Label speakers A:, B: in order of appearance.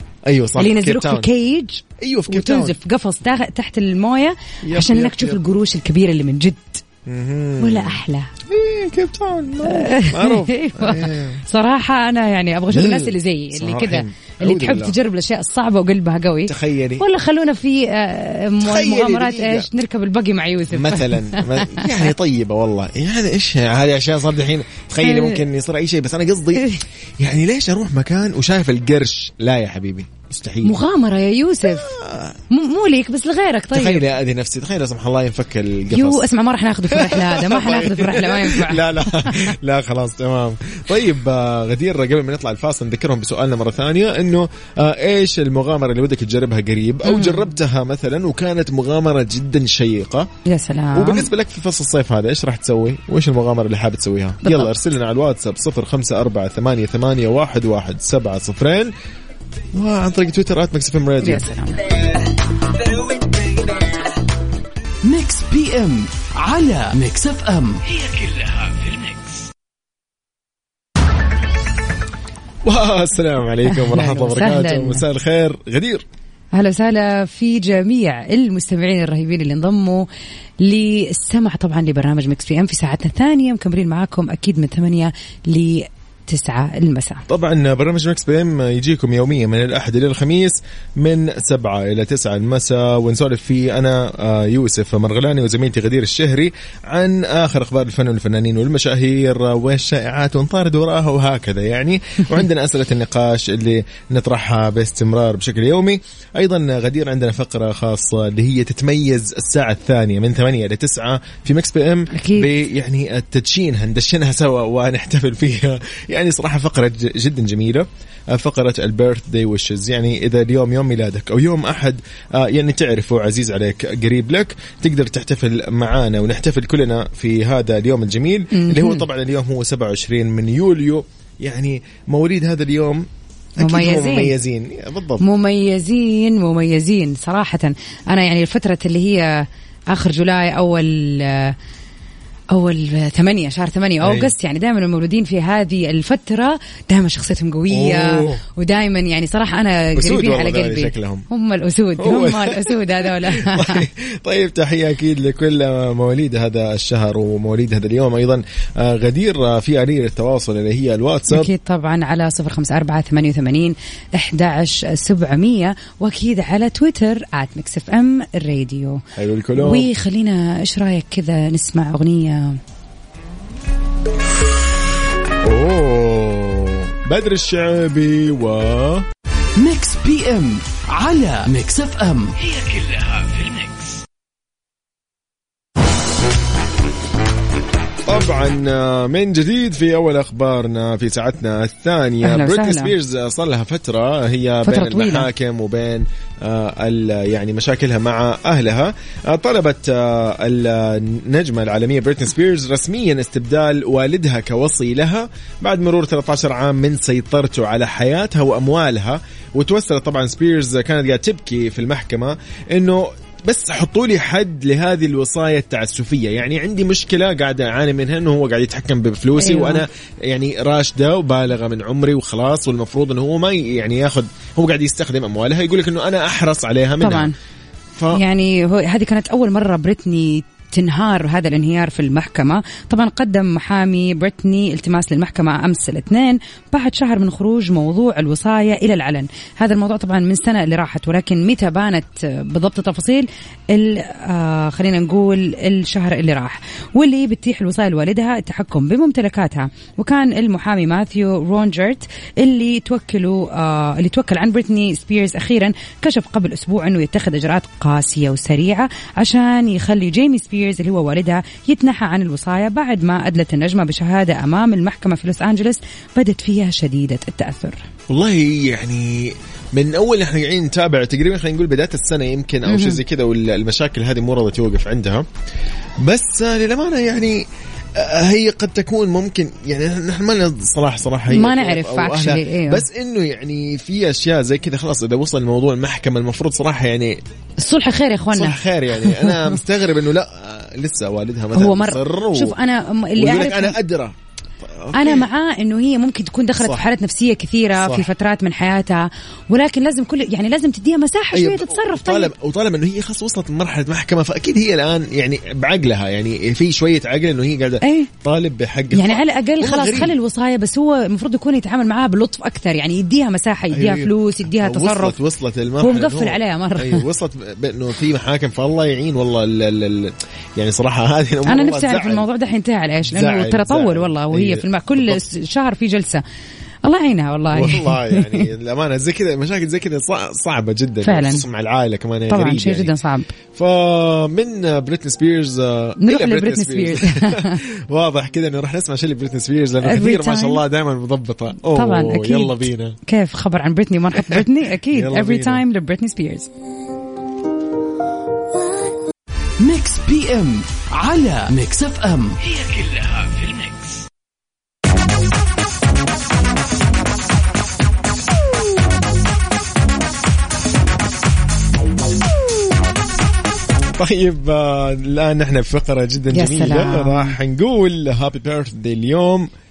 A: ايوه صح
B: اللي
A: كيب
B: ينزلوك في
A: تاون.
B: كيج
A: ايوه في كيب تاون.
B: وتنزل في قفص تا- تحت المويه
A: يب،
B: عشان
A: يب،
B: انك تشوف
A: يب.
B: القروش الكبيره اللي من جد ولا احلى
A: إيه، كيب تاون معروف. معروف
B: أيوة. صراحه انا يعني ابغى اشوف
A: لا،
B: الناس اللي زيي اللي
A: صراحة
B: كذا
A: يعني.
B: اللي
A: أعوذ
B: تحب
A: بالله.
B: تجرب الاشياء الصعبه وقلبها قوي
A: إيه، تخيلي
B: ولا خلونا في آه، م-
A: تخيلي
B: مغامرات
A: دقيقة.
B: ايش نركب البقي مع يوسف
A: مثلا ما- يعني طيبه والله يعني هذا ايش هذه اشياء صار الحين تخيلي ممكن يصير اي شيء بس انا قصدي يعني ليش اروح مكان وشايف القرش لا يا حبيبي مستحيل
B: مغامرة يا يوسف مو مو ليك بس لغيرك طيب
A: آه. تخيل اذي نفسي تخيل لا سمح الله ينفك القفص
B: يو اسمع ما راح ناخذه في الرحلة هذا ما راح ناخذه في الرحلة ما ينفع
A: طيب. لا لا لا خلاص تمام طيب آه، غدير قبل ما نطلع الفاصل نذكرهم بسؤالنا مره ثانيه انه آه، ايش المغامره اللي ودك تجربها قريب او جربتها مثلا وكانت مغامره جدا شيقه
B: يا سلام
A: وبالنسبه لك في فصل الصيف هذا ايش راح تسوي؟ وايش المغامره اللي حابب تسويها؟
B: بالضبط.
A: يلا ارسل لنا على الواتساب 0548811700 وعن طريق تويتر ات مكسف
B: يا
A: راديو
B: سلام
C: ميكس بي ام على ميكس اف ام
A: والسلام عليكم ورحمه
B: أهلاً
A: الله وبركاته
B: وسهلاً.
A: مساء الخير غدير
B: اهلا وسهلا في جميع المستمعين الرهيبين اللي انضموا للسمع طبعا لبرنامج مكس بي ام في ساعتنا الثانية مكملين معاكم اكيد من 8 ل 9 المساء
A: طبعا برنامج مكس بي ام يجيكم يوميا من الاحد الى الخميس من سبعة الى تسعة المساء ونسولف فيه انا آه، يوسف مرغلاني وزميلتي غدير الشهري عن اخر اخبار الفن والفنانين والمشاهير آه، والشائعات ونطارد وراها وهكذا يعني وعندنا اسئله النقاش اللي نطرحها باستمرار بشكل يومي ايضا غدير عندنا فقره خاصه اللي هي تتميز الساعه الثانيه من 8 الى 9 في مكس بي ام
B: أكيد.
A: ب- يعني التدشينها ندشنها سوا ونحتفل فيها يعني صراحة فقرة ج- جدا جميلة آه، فقرة البيرث داي ويشز يعني إذا اليوم يوم ميلادك أو يوم أحد آه، يعني تعرفه عزيز عليك قريب لك تقدر تحتفل معانا ونحتفل كلنا في هذا اليوم الجميل اللي هو طبعا اليوم هو 27 من يوليو يعني مواليد هذا اليوم أكيد هم
B: مميزين.
A: مميزين بالضبط
B: مميزين مميزين صراحة أنا يعني الفترة اللي هي آخر جولاي أول أول ثمانية شهر ثمانية
A: أي.
B: أوغست يعني دائما المولودين في هذه الفترة دائما شخصيتهم قوية
A: أوه.
B: ودائما يعني صراحة أنا
A: أسود
B: قريبين
A: والله
B: على
A: ذولي
B: قلبي
A: شكلهم.
B: هم الأسود
A: هو-
B: هم الأسود هذول
A: طيب- طيب تحية أكيد لكل مواليد هذا الشهر ومواليد هذا اليوم أيضا آه، غدير آه، في آلية التواصل اللي هي الواتساب
B: أكيد طبعا على صفر خمسة أربعة ثمانية وثمانين أحداش سبعمية وأكيد على تويتر آت ميكس اف ام الراديو
A: حلو الكلام
B: وخلينا ايش رايك كذا نسمع اغنيه
A: أوه بدر الشعبي و
C: ميكس بي ام على ميكس اف ام
A: طبعا آه، من جديد في اول اخبارنا في ساعتنا الثانيه
B: أهلا
A: بريتني
B: وسهلا.
A: سبيرز صار لها فتره هي
B: فترة
A: بين
B: طويلة.
A: المحاكم وبين آه، ال- يعني مشاكلها مع اهلها آه، طلبت آه، النجمه العالميه بريتني سبيرز رسميا استبدال والدها كوصي لها بعد مرور 13 عام من سيطرته على حياتها واموالها وتوسلت طبعا سبيرز آه، كانت قاعده تبكي في المحكمه انه بس حطوا لي حد لهذه الوصايه التعسفيه يعني عندي مشكله قاعد اعاني منها انه هو قاعد يتحكم بفلوسي
B: أيوة.
A: أيوة. وانا يعني راشده وبالغه من عمري وخلاص والمفروض انه هو ما ي- يعني ياخذ هو قاعد يستخدم اموالها يقول لك انه انا احرص عليها منها آه.
B: طبعا
A: ف...
B: يعني هو هذه كانت اول مره بريتني تنهار هذا الانهيار في المحكمة طبعا قدم محامي بريتني التماس للمحكمة أمس الاثنين بعد شهر من خروج موضوع الوصاية إلى العلن هذا الموضوع طبعا من سنة اللي راحت ولكن متى بانت بالضبط التفاصيل ال- آه خلينا نقول الشهر اللي راح واللي بتتيح الوصاية لوالدها التحكم بممتلكاتها وكان المحامي ماثيو رونجرت اللي توكله آه اللي توكل عن بريتني سبيرز أخيرا كشف قبل أسبوع أنه يتخذ إجراءات قاسية وسريعة عشان يخلي جيمي سبيرز اللي هو والدها يتنحى عن الوصاية بعد ما أدلت النجمة بشهادة أمام المحكمة في لوس أنجلوس بدت فيها شديدة التأثر
A: والله يعني من اول احنا قاعدين نتابع تقريبا خلينا نقول بدايه السنه يمكن او شيء زي كذا والمشاكل هذه مو راضيه توقف عندها بس آه، للامانه يعني آه، هي قد تكون ممكن يعني نحن ما نض- صراحه صراحه هي
B: ما
A: أو-
B: نعرف
A: أو أهلها.
B: actually، إيوه.
A: بس انه يعني في اشياء زي كذا خلاص اذا وصل الموضوع المحكمه المفروض صراحه يعني
B: الصلح خير يا إخوانا
A: صح خير يعني انا مستغرب انه لا آه، لسه والدها مثلا
B: هو
A: مصر
B: مرة
A: و-
B: شوف أنا م- اللي
A: ويقول لك
B: أعرف
A: انا ادرى
B: انا معاه انه هي ممكن تكون دخلت
A: صح.
B: في حالات نفسيه كثيره
A: صح.
B: في فترات من حياتها ولكن لازم كل يعني لازم تديها مساحه
A: أيوة،
B: شويه تتصرف طيب
A: وطالب وطالما انه هي خلاص وصلت لمرحله محكمه فاكيد هي الان يعني بعقلها يعني في شويه عقل انه هي قاعده
B: إيه.
A: طالب بحق
B: يعني
A: الط-
B: على الاقل
A: والله
B: خلاص
A: غريب.
B: خلي الوصايه بس هو المفروض يكون يتعامل معاها بلطف اكثر يعني يديها مساحه يديها
A: أيوه.
B: فلوس يديها
A: وصلت
B: تصرف
A: وصلت المرحله
B: هو مقفل عليها مرة.
A: اي أيوة، وصلت بانه في محاكم فالله يعين والله ال ال ال يعني صراحه هذه الامور
B: انا
A: والله
B: نفسي اعرف
A: تزعل.
B: الموضوع ده حينتهي على ايش
A: زعل،
B: لانه ترى
A: زعل.
B: طول والله وهي
A: أيوه.
B: في المع كل
A: بالضبط.
B: شهر في جلسه الله يعينها والله
A: والله يعني الامانه زي كذا مشاكل زي كذا صع- صعبه جدا
B: فعلاً.
A: يعني خصوصاً مع العائله كمان يعني
B: طبعا
A: غريب
B: شيء
A: يعني.
B: جدا صعب
A: فمن بريتني سبيرز آه،
B: نروح
A: إلى
B: لبريتني
A: واضح كذا انه راح نسمع شيء لبريتني سبيرز لانه
B: Every
A: كثير ما
B: time.
A: شاء الله دائما مضبطه أوه
B: طبعا اكيد
A: يلا بينا
B: كيف خبر عن بريتني ما نحط بريتني اكيد
A: يلا
B: افري
A: بينا.
B: تايم لبريتني سبيرز
C: ميكس بي ام على ميكس اف ام
A: طيب آه، الان نحن في فقره جدا
B: يا
A: جميله
B: سلام.
A: راح نقول هابي بيرث اليوم